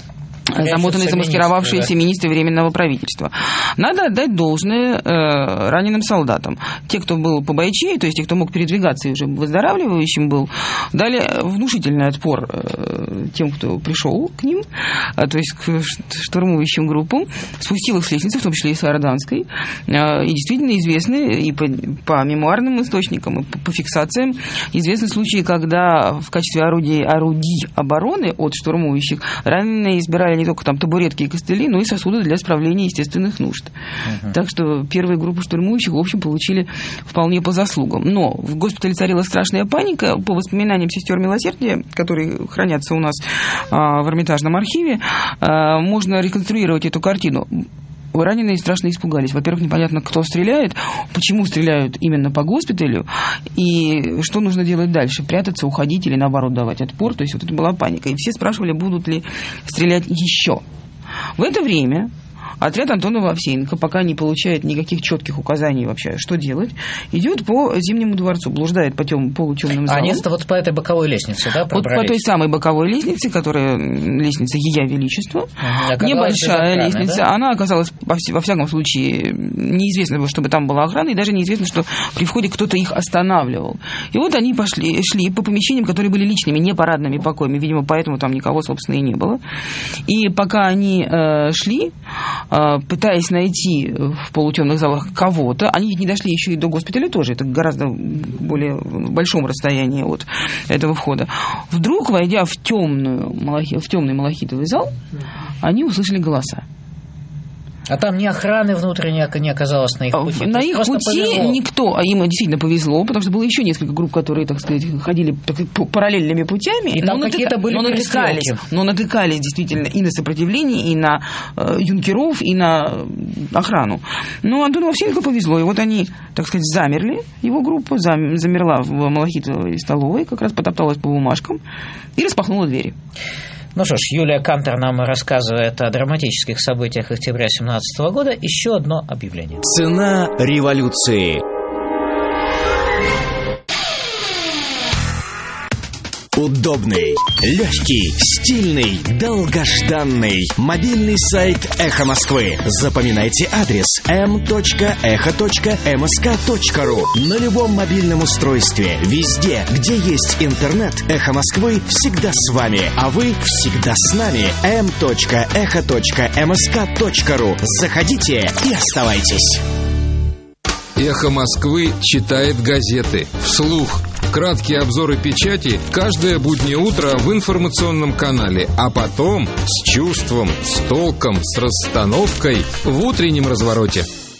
замотанные, замаскировавшиеся министры Временного правительства. Надо отдать должное э, раненым солдатам. Те, кто был по бойчей, то есть те, кто мог передвигаться и уже выздоравливающим был, дали внушительный отпор э, тем, кто пришел к ним, э, то есть к штурмующим группам, спустил их с лестницы, в том числе и с Иорданской. Э, и действительно известны и по, по мемуарным источникам, и по, по фиксациям известны случаи, когда в качестве орудий, орудий обороны от штурмующих раненые избирали не только там табуретки и костыли, но и сосуды для справления естественных нужд. Uh-huh. Так что первые группы штурмующих, в общем, получили вполне по заслугам. Но в госпитале царила страшная паника. По воспоминаниям сестер милосердия, которые хранятся у нас а, в Эрмитажном архиве, а, можно реконструировать эту картину. Раненые страшно испугались. Во-первых, непонятно, кто стреляет, почему стреляют именно по госпиталю, и что нужно делать дальше, прятаться, уходить или наоборот давать отпор. То есть вот это была паника. И все спрашивали, будут ли стрелять еще. В это время Отряд Антонова Овсеенко, пока не получает никаких четких указаний вообще, что делать, идет по Зимнему дворцу, блуждает по тем, полутемным залам. Они вот по этой боковой лестнице, да, Вот по той самой боковой лестнице, которая лестница Ее Величества. Угу, Небольшая охраны, лестница. Да? Она оказалась, во всяком случае, неизвестно, чтобы там была охрана, и даже неизвестно, что при входе кто-то их останавливал. И вот они пошли, шли по помещениям, которые были личными, не парадными покоями. Видимо, поэтому там никого, собственно, и не было. И пока они э, шли, а, пытаясь найти в полутемных залах кого-то, они не дошли еще и до госпиталя тоже, это гораздо более большом расстоянии от этого входа. Вдруг, войдя в, темную, в темный малахитовый зал, они услышали голоса. А там ни охраны внутренней не оказалось на их пути. На их пути повезло. никто, а им действительно повезло, потому что было еще несколько групп, которые, так сказать, ходили параллельными путями. И там какие-то были но натыкались, но натыкались действительно и на сопротивление, и на э, юнкеров, и на охрану. Но Антону Овсенко повезло, и вот они, так сказать, замерли, его группа зам, замерла в Малахитовой столовой, как раз потопталась по бумажкам и распахнула двери. Ну что ж, Юлия Кантер нам рассказывает о драматических событиях октября 2017 года. Еще одно объявление. Цена революции. Удобный, легкий, стильный, долгожданный. Мобильный сайт «Эхо Москвы». Запоминайте адрес m.echo.msk.ru На любом мобильном устройстве, везде, где есть интернет, «Эхо Москвы» всегда с вами, а вы всегда с нами. m.echo.msk.ru Заходите и оставайтесь. «Эхо Москвы» читает газеты вслух. Краткие обзоры печати каждое буднее утро в информационном канале, а потом с чувством, с толком, с расстановкой в утреннем развороте.